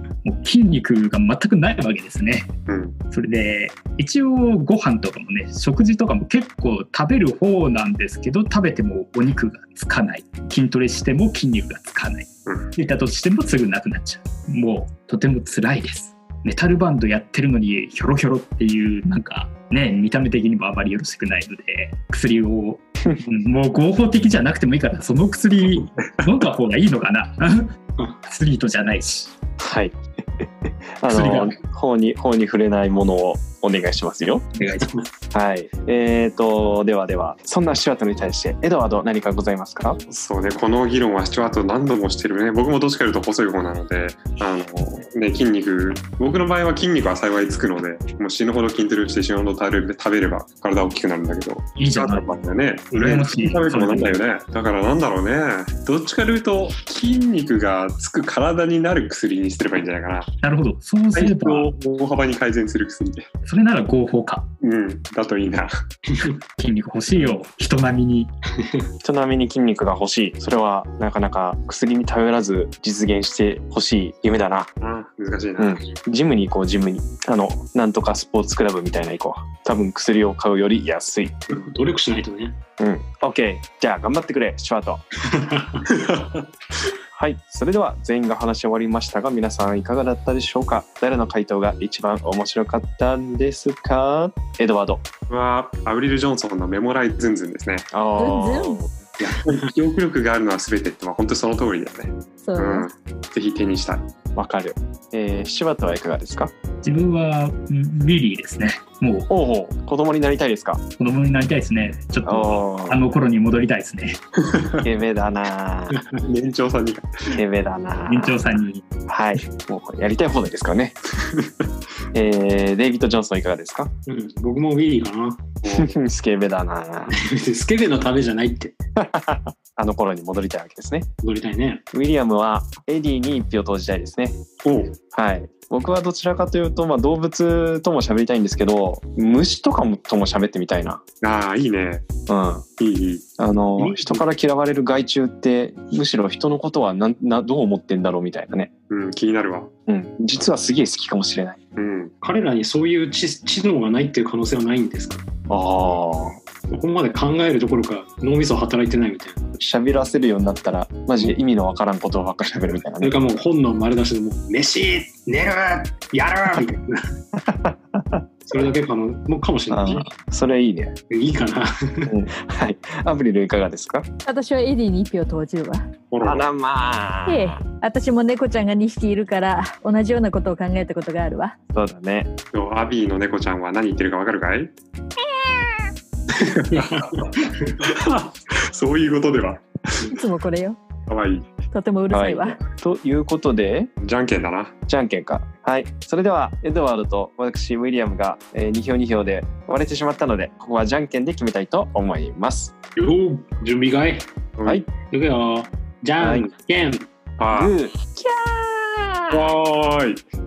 もう筋肉が全くないわけですね。うんそれで一応ご飯とかもね食事とかも結構食べる方なんですけど食べてもお肉がつかない筋トレしても筋肉がつかないうん出たとしてもすぐなくなっちゃうもうとても辛いですメタルバンドやってるのにひょろひょろっていうなんかね見た目的にもあまりよろしくないので薬をうんもう合法的じゃなくてもいいからその薬飲んだ方がいいのかなアスリートじゃないし はい。あ薬がの法に法に触れないものをお願いしますよ。お願いしますはい。えーとではではそんなシュワートに対してエドワード何かございますか？そうねこの議論はシチュワート何度もしてるね僕もどっちかというと細い方なのであの、ね、筋肉僕の場合は筋肉は幸いつくのでもう死ぬほど筋トレをして死ぬほど食べれ食べれば体大きくなるんだけどいいじゃないだよね。羨ましい食べてもなんだよね。だからなんだろうね。どっちかというと、筋肉がつく体になる薬にすればいいんじゃないかな。なるほどそうす体れ質ばを大幅に改善する薬で。それなら合法かうん、だといいな。筋肉欲しいよ人並みに人並みに筋肉が欲しい。それはなかなか薬に頼らず実現してほしい夢だな。あ難しいな。うんジムに行こうジムに。あのなんとかスポーツクラブみたいな行こう。多分薬を買うより安い。努力しないとね。うん。OK。じゃあ頑張ってくれシュワート。 はい、それでは全員が話し終わりましたが皆さんいかがだったでしょうか誰の回答が一番面白かったんですかエドワードは、アブリル・ジョンソンのメモライズンズンですね。あズンズいや、記憶力があるのは全てって、まあ、本当にその通りだよね。そうう、ん。ぜひ手にしたい。ーわかる、えー、柴田はいかがですか自分はうんリリーですねもうおうおう子供になりたいですか子供になりたいですねちょっとおあの頃に戻りたいですねイケメだなぁ年長さんに。イケメだなぁ年長さんにはいもうやりたい放題ですからねえー、デイビッド・ジョンソンいかがですかうん、僕もウィリーかな。 スケベだなぁスケベのためじゃないってあの頃に戻りたいわけですね踊りたいね。ウィリアムはエディに一票投じたいですねおうはい、僕はどちらかというと、まあ、動物とも喋りたいんですけど虫とかもとも喋ってみたいな、ああ、いいね。うん、あいい、いい。のえ人から嫌われる害虫ってむしろ人のことはなんなどう思ってんだろうみたいなね、うん、気になるわ。うん、実はすげえ好きかもしれないうん。彼らにそういう知知能がないっていう可能性はないんですかああここまで考えるどころか脳みそ働いてないみたいな。喋らせるようになったらマジで意味のわからんことばっかり喋るみたいなそれねかもう本能丸出しでもう飯寝るやるみたいなそれだけかのもうかもしれあないーそれいいね、いいかなうん、はいアブリルいかがですか私はエディに一票投じるわほら。らまええ私も猫ちゃんが2匹いるから同じようなことを考えたことがあるわそうだねそうアビーの猫ちゃんは何言ってるかわかるかい そういうことではいつもこれよかわいいとてもうるさいわ、はということでじゃんけんだなじゃんけんか。はい。それでは、エドワードと私、ウィリアムが、えー2票2票で割れてしまったので、ここはじゃんけんで決めたいと思います。よー準備がいはい。いくよじゃんけん、はグーキャーわーい